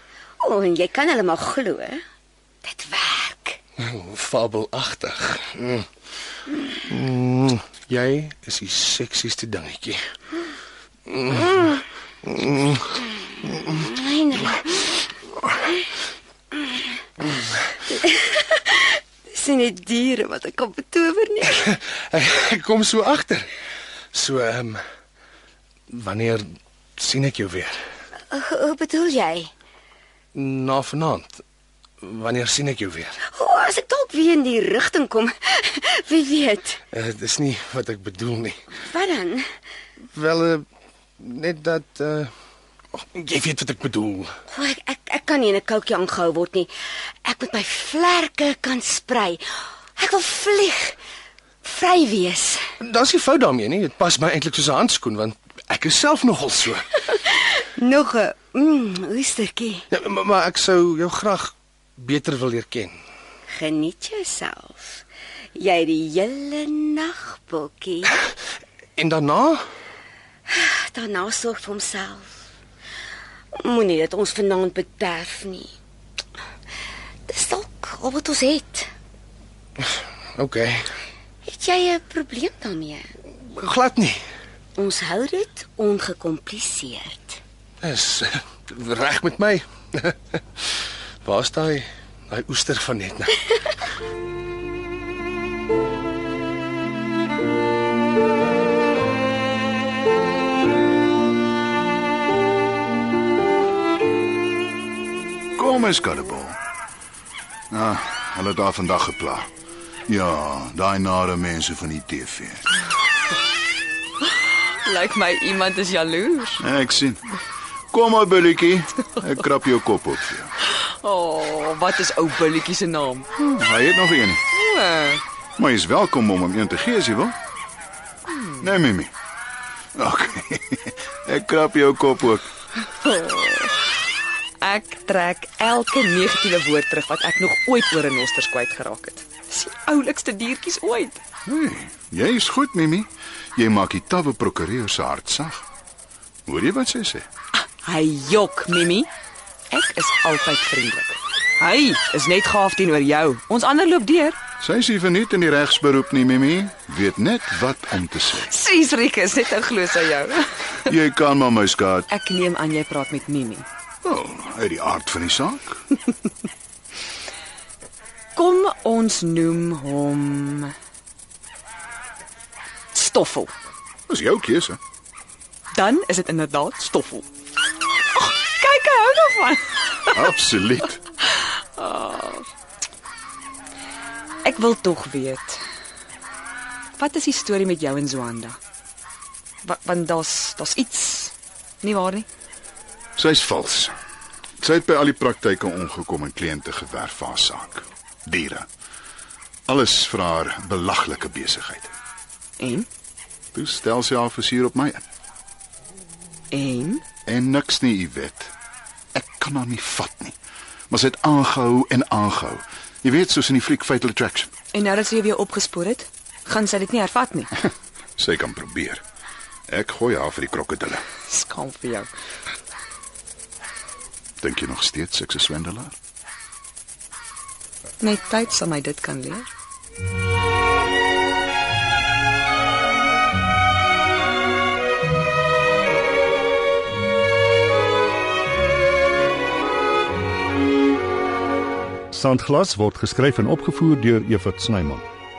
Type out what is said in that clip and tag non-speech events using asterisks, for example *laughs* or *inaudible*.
O, oh, en jy kan hulle maar glo. hè? Dit werk. Oh, Fabelagtig. Mm. Mm, Jy is die seksieste dingetjie. Myne. Sien die diere wat ek kan betower nie. Ek ek kom so agter. So ehm um, wanneer sien ek jou weer? Eh, Hoe bedoel jy? Na vanaand. Wanneer sien ek jou weer? O, oh, as ek dalk weer in die rigting kom. *laughs* Wie weet. Uh, dis nie wat ek bedoel nie. Wat dan? Wel uh, net dat uh, oh, jy weet wat ek bedoel. O, oh, ek, ek ek kan nie in 'n koutjie aangehou word nie. Ek moet my vlerke kan sprei. Ek wil vlieg. Vry wees. Daar's nie fout daarmee nie. Dit pas my eintlik soos 'n handskoen want ek is self nogal so. Nog 'n mm, oestertjie. Ja, maar, maar ek sou jou graag beter wil leer ken. Geniet jouself. Jy het die hele nag, Bokkie. En daarna Daarna sorg vir homself. Moenie dit ons vanaand bederf nie. Dis dalk al wat ons het. Okay. Het jy 'n probleem daarmee? Glad nie. Ons hou dit ongekompliseerd. *laughs* Dis eh, reg met my. Waar's daai daai oester van net nou? Kom eens, Karrebol. Nou, hulle het daar vandag gepla. Ja, daai nare mense van die TV. Lyk my iemand is jaloers. Ek sien. Kom maar, Bulletjie. Ek krap jou kop op vir jou. O, oh, wat is ou Billetjie se naam? Hy het nog een. Hmm. Maar jy is welkom om hom een te gee as jy wil. Nee, Mimi. OK. *laughs* Ek krap jou kop ook. Ek trek elke negatiewe woord terug wat ek nog ooit oor 'n nosters kwyt geraak het. Dis die oulikste diertjies ooit. Hey, jy is goed, Mimi. Jy maak die tawe prokureur se hart sag. Hoor jy wat sy sê? Hy jok, Mimi. Ek is altyd vriendelik. Hy is net gaaf teenoor jou. Ons ander loop deur. *laughs* Sy is hier verniet in die regsberoep nie, Mimi. Weet net wat om te *laughs* sê. Sies Rieke is net ou glo sy jou. *laughs* Jy kan maar my skaat. Ek neem aan jy praat met Mimi. Wel, uit die aard van die saak. Kom ons noem hom Stoffel. Dis jou keuse. Dan is dit inderdaad Stoffel. Ag, kyk hy hou daarvan. Absoluut. Ek wil tog weet. Wat is die storie met jou en Zwanda? Wa want daar's daar's iets. Nie waar nie? Sy's vals. Sy het by al die praktyke ongekom en kliënte gewerf vir haar saak. Diere. Alles vir haar belaglike besigheid. En Toe stel sy haar versier op my in. en En niks nie, jy weet. Ek kan haar nie vat nie. Maar sy het aangehou en aangehou. Jy weet soos in die fliek Fatal Attraction. en nou dat sy jou weer opgespoor het, gaan sy dit nie hervat *laughs* nie. Sy kan probeer. Ek gooi haar vir die krokodille. Skaam vir jou. Dink jy nog steeds ek is 'n swendelaar? Net tyd sal my dit kan leer. Sandglas word geskryf en opgevoer deur Evert Snyman.